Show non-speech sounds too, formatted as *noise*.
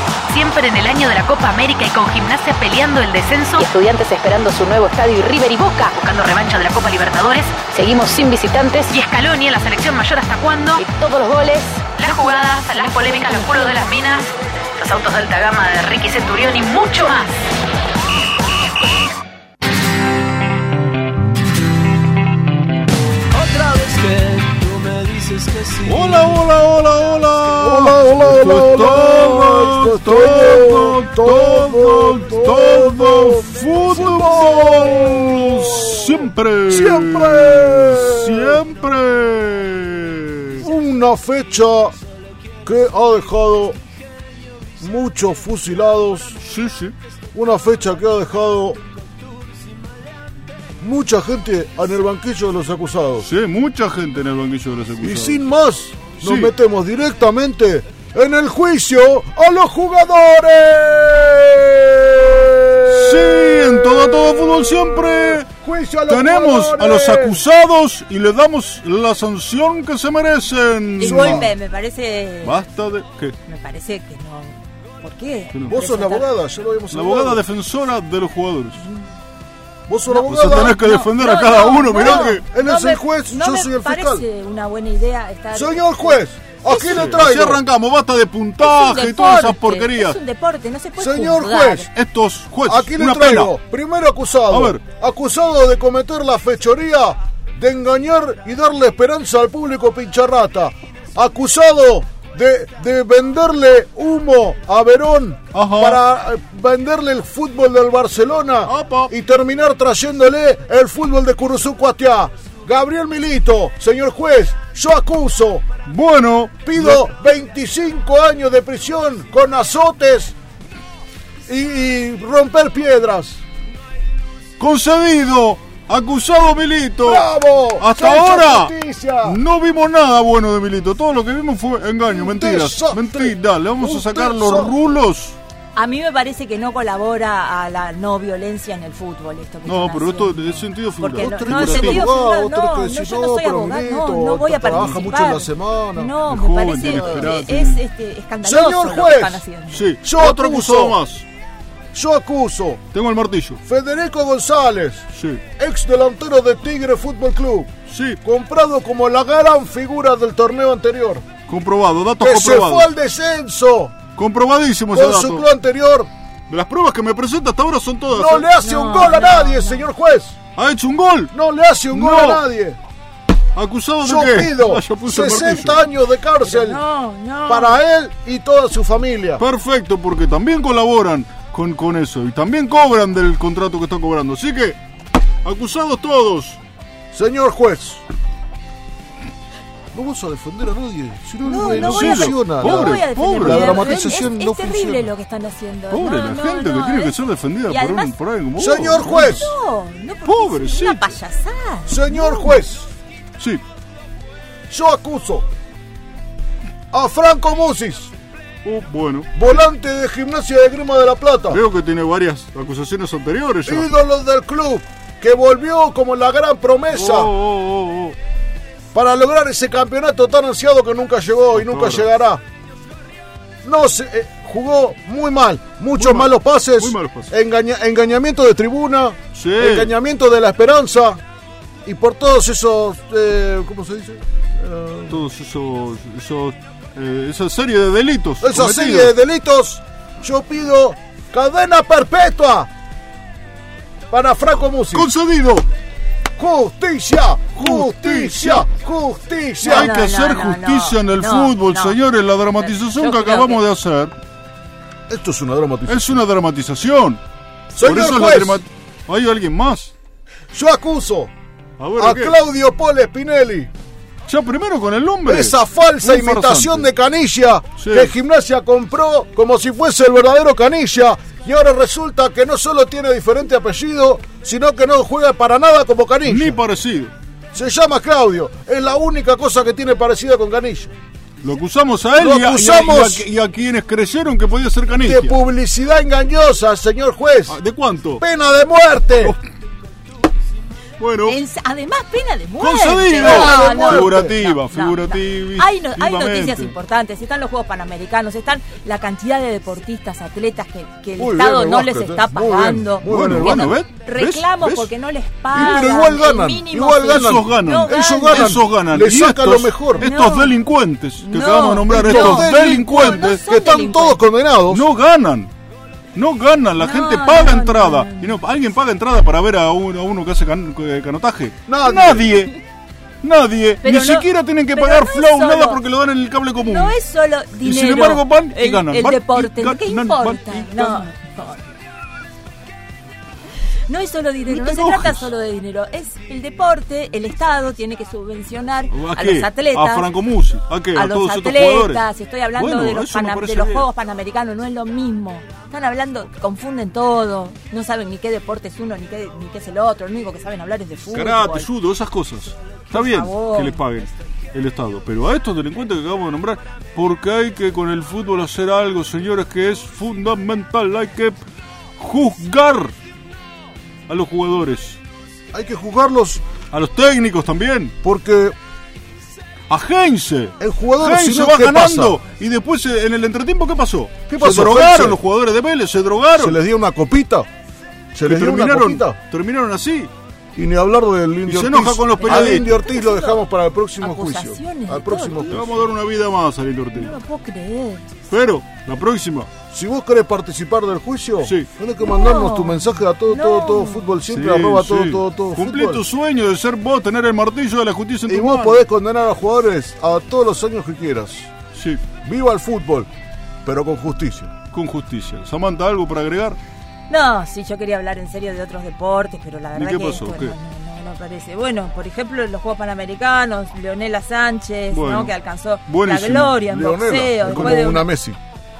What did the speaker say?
Siempre en el año de la Copa América y con gimnasia peleando el descenso, y estudiantes esperando su nuevo estadio y River y Boca. buscando revancha de la Copa Libertadores Seguimos sin visitantes y Scaloni en la selección mayor hasta cuándo. y todos los goles. Las jugadas, las polémicas, los culos de las minas, los autos de alta gama de Ricky Centurión y mucho más. Otra vez que tú me dices que sí. Hola, hola, hola, hola. Hola, hola, hola, hola. Todo, Esto es todo, todo, todo, todo, todo fútbol. Siempre. Siempre. Siempre. Una fecha que ha dejado muchos fusilados. Sí, sí. Una fecha que ha dejado mucha gente en el banquillo de los acusados. Sí, mucha gente en el banquillo de los Y acusados. sin más, nos Sí. metemos directamente en el juicio a los jugadores. Sí, en todo, todo fútbol siempre. Juicio a los Tenemos a los jugadores. acusados y les damos la sanción que se merecen. Disculpe, me parece. Basta de... ¿Qué? Me parece que no. ¿Por qué? Que no. Vos sos la Presentar- abogada, ya lo habíamos La hablado. abogada defensora de los jugadores. Vos sos la Vos abogada. tenés que defender a cada uno, mirá que... Él es me- el juez, no yo me soy el parece fiscal. una buena idea estar. Señor juez, aquí le Así traigo. arrancamos, basta de Es un puntaje y todas esas porquerías. Es un deporte, no se puede Señor juzgar. juez, Estos jueces, Aquí le una traigo. pena. Primero acusado. A ver. Acusado de cometer la fechoría de engañar y darle esperanza al público pincharrata. Acusado de, de venderle humo a Verón Ajá. para eh, venderle el fútbol del Barcelona Opa. y terminar trayéndole el fútbol de Curuzú Cuatiá. Gabriel Milito, señor juez, yo acuso Bueno, Pido 25 años de prisión con azotes y, y romper piedras. concedido, acusado Milito. ¡Bravo! Hasta ¡Se hizo ahora justicia! no vimos nada bueno de Milito. Todo lo que vimos fue engaño, Un mentiras. desastre. Mentiras, le vamos a Un sacar los desastre. rulos. A mí me parece que no colabora a la no violencia en el fútbol esto que No, están pero esto haciendo. es sentido figurado. Porque no, Otro no, en que sentido abogado, figurado, otro no, que no, dice, yo no no, soy pero abogado, no, Milito, no voy a trabaja participar. mucho en la semana. No, Es me joven, parece inexperante. es este, escandaloso Señor lo que juez. están haciendo. Sí, Yo otro acuso. acusado más. Yo acuso Tengo el martillo. Federico González, Sí, ex delantero de Tigre Fútbol Club, sí, comprado como la gran figura del torneo anterior, comprobado, datos que se fue comprobados. al descenso Comprobadísimo ese con su Pues dato. club anterior, De las pruebas que me presenta hasta ahora son todas. no ¿eh? le hace un No, gol a no, nadie, no. señor juez. Ha hecho un gol. No le hace un gol No. a nadie. ¿Acusado de Yo qué? *laughs* pido Ah, yo puse el 60 martillo. años de cárcel No, no. para él y toda su familia. Perfecto, porque también colaboran con, con eso y también cobran del contrato que están cobrando. Así que, acusados todos. Señor juez. No vas a defender a nadie. Si no, No, eh, no voy a- funciona. No Pobre, voy a defender pobre. a La nadie. dramatización es, no es terrible funciona. lo que están haciendo. Pobre No, la no, gente que no, tiene que es- ser defendida y por además- un por alguien como vos. Señor juez. No, no, porque es Pobrecito. una payasada. Señor juez. Sí. Yo acuso a Franco Musis, Oh, bueno, volante de gimnasia de Grima de la Plata, veo que tiene varias acusaciones anteriores ya. ídolo del club, que volvió como la gran promesa Oh, oh, oh, oh. para lograr ese campeonato tan ansiado que nunca llegó y nunca Doctor. llegará. No se eh, jugó muy mal, muchos Muy mal, malos pases, muy malos pases. engaña- engañamiento de tribuna, Sí. engañamiento de la esperanza y por todos esos, eh, ¿cómo se dice? Eh, Todos esos, esos, eh, esa serie de delitos. esa cometidos. serie de delitos, yo pido cadena perpetua para Franco Musi. Concedido. Justicia, justicia, justicia. Hay no, que no, hacer no, justicia no, en el no, fútbol, no. señores. La dramatización Yo que creo acabamos que- de hacer Esto es una dramatización. es una dramatización. Por Señor eso es la juez, drama- ¿Hay alguien más? yo acuso A ver, a ¿qué? Claudio Pole Spinelli. Ya primero con el nombre. Esa falsa Un imitación farsante. de Canilla Sí. que Gimnasia compró como si fuese el verdadero Canilla. Y ahora resulta que no solo tiene diferente apellido, sino que no juega para nada como Canilla. Ni parecido. Se llama Claudio. Es la única cosa que tiene parecida con Canilla. Lo acusamos a él Lo y, a, y a- acusamos. y a- y a quienes creyeron que podía ser Canilla. De publicidad engañosa, señor juez. Ah, ¿De cuánto? Pena de muerte. Bueno, En- además, pena de muerte. Concedida. No, no, Figurativa, no, no, figurativi- no. Hay, no- hay vivamente. noticias importantes. Están los Juegos Panamericanos, están la cantidad de deportistas, atletas que, que el Muy bien Estado el no les básquet, está eh. Muy bien, pagando. muy bueno el Bueno, básquet. ¿Ves? Reclamos ¿Ves? porque no les pagan. pero igual el ganan, mínimo igual sí. ganan. Esos ganan. No ganan. Esos ganan. Esos ganan. Les Y saca estos- lo mejor. Estos No. delincuentes que No. acabamos de nombrar, No. estos No, no delincuentes son que están delincuentes. todos condenados. no ganan. No ganan, la No, gente paga no, entrada. no, no. Y no, ¿Alguien paga entrada para ver a un- a uno, que hace can- eh, canotaje? Nadie. Nadie. Nadie. Pero Ni no- siquiera tienen que pero pagar no es flow, solo- nada porque lo dan en el cable común. No es solo Y dinero. sin embargo van y el, ganan, el van y deporte, ganan, ¿qué van importa? y No, ganan. no. No es solo dinero, No no, te se enojes. trata solo de dinero, es el deporte, el Estado tiene que subvencionar ¿A, a, qué? los atletas. ¿A Franco Musi? ¿A qué? a ¿A, todos los estos jugadores? atletas, estoy hablando Bueno, de, los, eso me pana- parece de los bien. Juegos Panamericanos, no es lo mismo. Están hablando, confunden todo, no saben ni qué deporte es uno, ni qué, ni qué es el otro, lo único que saben hablar es de fútbol. Karate, judo, esas cosas. Está bien favor. que les paguen el Estado. Pero a estos delincuentes que acabamos de nombrar, porque hay que con el fútbol hacer algo, señores, que es fundamental. Hay que juzgar a los jugadores, Hay que juzgarlos a los técnicos también, porque a Heinze. El jugador, Heinze si no, va ¿qué ganando. Y después eh, en el entretiempo, ¿qué pasó? ¿Qué pasó, Se drogaron Heinze? los jugadores de Vélez, se drogaron. se les dio una copita. Se que les dio una terminaron, copita. terminaron así. Y ni hablar del Indio se Ortiz. enoja con los Al periodistas. Indio Ortiz lo dejamos para el próximo juicio. Acusaciones de Al todo próximo Le tipo. juicio. vamos a dar una vida más a Lili Ortiz. No lo puedo creer. Pero, la próxima, Si vos querés participar del juicio, Sí. tenés que mandarnos No. tu mensaje a todo, No. todo, todo fútbol siempre, Sí, arroba sí. todo, todo, todo Cumplí fútbol. tu sueño de ser vos, tener el martillo de la justicia en Y tu vos mano. podés condenar a jugadores a todos los años que quieras. Sí, Viva el fútbol, pero con justicia. con justicia. Samantha, ¿algo para agregar? No, sí, yo quería hablar en serio de otros deportes, pero la ¿Y verdad qué que pasó? esto ¿Qué? No, no- no- no parece. Bueno, por ejemplo, los Juegos Panamericanos, Leonela Sánchez, Bueno. ¿no? que alcanzó Buenísimo. la gloria en boxeo. Leonela, es después como de un- una Messi.